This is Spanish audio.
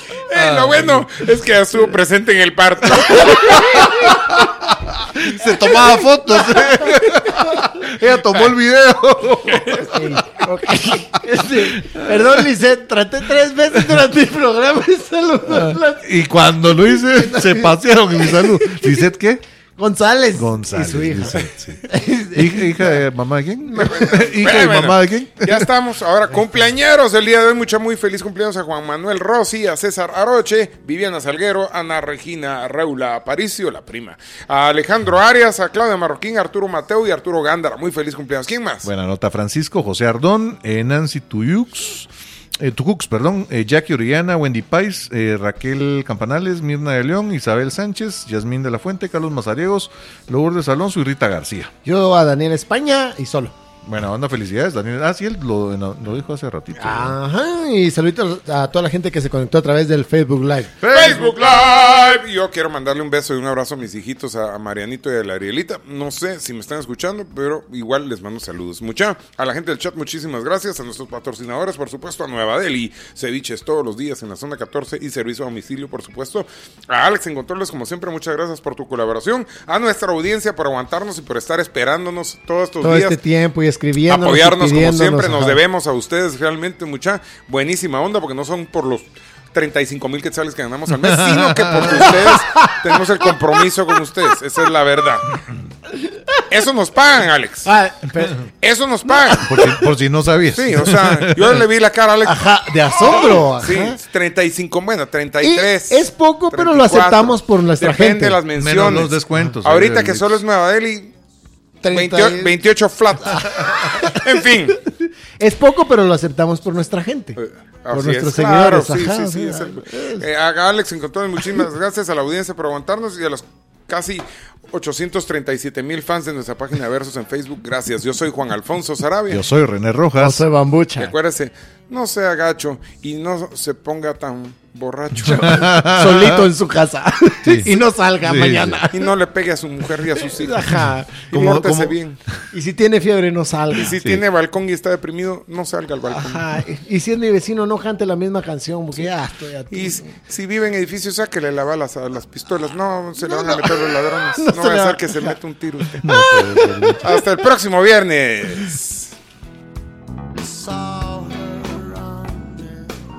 Eh, lo bueno es que ya estuvo presente en el parto. Se tomaba fotos. Ella tomó el video. Ok, ok. Sí. Perdón, Lisette, traté tres veces durante el programa de saludarla. Y cuando lo hice, se pasearon en mi salud. ¿Lisette qué? González. González. Y su hija. Lisette, sí. ¿Hija, hija de mamá de quién? ¿Hija de Bueno, bueno. mamá de quién? Ya estamos, ahora cumpleañeros el día de hoy. Mucha muy feliz cumpleaños a Juan Manuel Rossi, a César Aroche, Viviana Salguero, Ana Regina Raula Aparicio, la prima, a Alejandro Arias, a Claudia Marroquín, a Arturo Mateo y a Arturo Gándara. Muy feliz cumpleaños. ¿Quién más? Buena nota, Francisco, José Ardón, eh, Nancy Tuyux, eh, Tucux, perdón, eh, Jackie Orellana, Wendy Pais, eh, Raquel Campanales, Mirna de León, Isabel Sánchez, Yasmín de la Fuente, Carlos Mazariegos, Lourdes Alonso y Rita García. Yo a Daniel España y solo. Buena onda, felicidades, Daniel. Ah, sí, él lo, no, lo dijo hace ratito. Ah. Ajá, y saluditos a toda la gente que se conectó a través del Facebook Live. Facebook Live. Yo quiero mandarle un beso y un abrazo a mis hijitos, a a Marianito y a la Arielita. No sé si me están escuchando, pero igual les mando saludos. Mucha, a la gente del chat, muchísimas gracias. A nuestros patrocinadores, por supuesto, a Nueva Delhi, ceviches todos los días en la zona 14 y servicio a domicilio, por supuesto. A Alex en Controles, como siempre, muchas gracias por tu colaboración. A nuestra audiencia por aguantarnos y por estar esperándonos todos estos Todo días este tiempo y escribiendo. apoyarnos como siempre. Nos debemos a ustedes realmente mucha buenísima onda porque no son por los 35 mil quetzales que ganamos al mes, sino que porque ustedes tenemos el compromiso con ustedes. Esa es la verdad. Eso nos pagan, Alex. Ah, pero- Eso nos pagan. Por si, por si no sabías. Sí, o sea, yo le vi la cara a Alex. ajá, de asombro. Ajá. Sí, 35, bueno, Y 33. es poco, pero lo 34. aceptamos por nuestra Depende gente. de las Menos menciones. los descuentos. Ahorita Eh, que solo es Nueva Delhi, 30 28, 28 flat. en fin. Es poco, pero lo aceptamos por nuestra gente. Eh, por así nuestros es, claro, seguidores. sí, ajá, sí, sí, sí, es el- es- eh, a Alex Encontrón, muchísimas gracias a la audiencia por aguantarnos y a los casi 837 mil fans de nuestra página Versus en Facebook. Gracias. Yo soy Juan Alfonso Sarabia. Yo soy René No Rojas. soy Y bambucha. acuérdese, no sea gacho y no se ponga tan borracho Solito en su casa. Sí. y no salga Sí, mañana. y no le pegue a su mujer y a sus hijos. Ajá. Y Como- pórtese como- bien. Y si tiene fiebre, no salga. Y si Sí. tiene balcón y está deprimido, no salga al balcón. Ajá. Y si es mi vecino, no cante la misma canción. Porque ya estoy a Y si, si vive en edificios, sáquele la bala a las pistolas. No, se le van a meter los ladrones. No No, se va le a va- hacer que se meta un tiro usted. pues, Hasta el próximo viernes.